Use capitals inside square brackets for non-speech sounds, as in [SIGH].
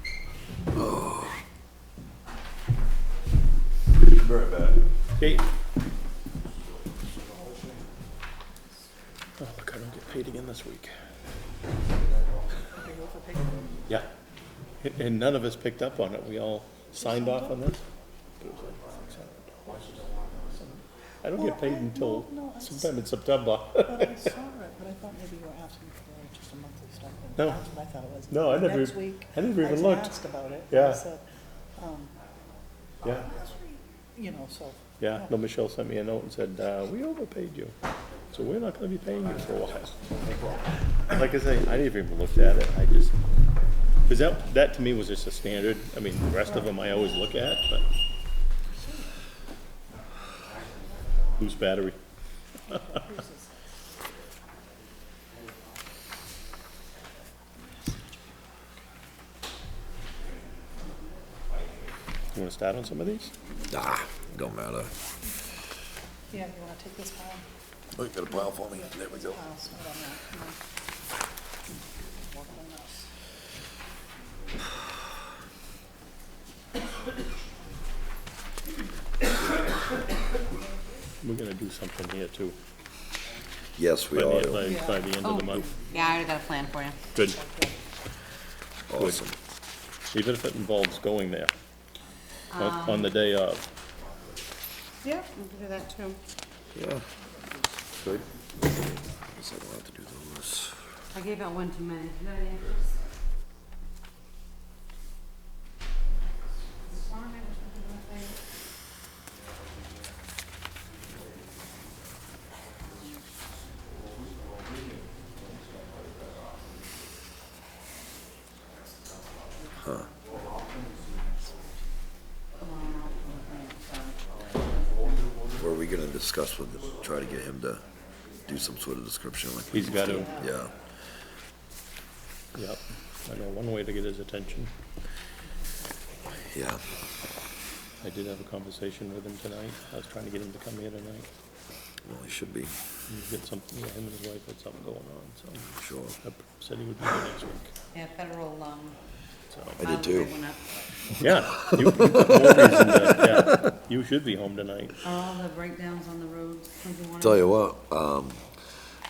Oh. Okay. Oh, look, I don't get paid again this week. Yeah. And- And none of us picked up on it. We all signed off on this. I don't get paid until sometime in September. [LAUGHS] But I saw it, but I thought maybe you were asking for just a monthly stipend. No. That's what I thought it was. No, I never- Next week, I never even was looked. asked about it. Yeah. I said, um, Yeah. you know, so, Yeah, no, Michelle sent me a note and said, uh, we overpaid you, so we're not gonna be paying you for a while. Like I say, I didn't even look at it, I just, cause that, that to me was just a standard, I mean, the rest of them I always look at, but. Whose battery? [LAUGHS] You wanna start on some of these? Nah, don't matter. yeah, you wanna take this pile? Oh, you got a pile for me? There we go. I'll start on that, you know. Work on this. We're gonna do something here too, Yes, we by are. the, by- by the end of the month. Yeah, I already got a plan for you. Good, Awesome. even if it involves going there on, on the day of. Yeah, we can do that too. Yeah. Good. Guess I don't have to do those. I gave out one too many. Were we gonna discuss with, try to get him to do some sort of description like? we He's used got to? to, Yeah. yep. I know one way to get his attention. Yeah. I did have a conversation with him tonight. I was trying to get him to come here tonight. Well, he should be, He's got something, yeah, him and his wife had something going on, so sure. I said he would be here next week, Yeah, federal, um. so. I did too. Yeah, you, you put more reason to- yeah, you should be home tonight. All the breakdowns on the roads, something Tell you what, um,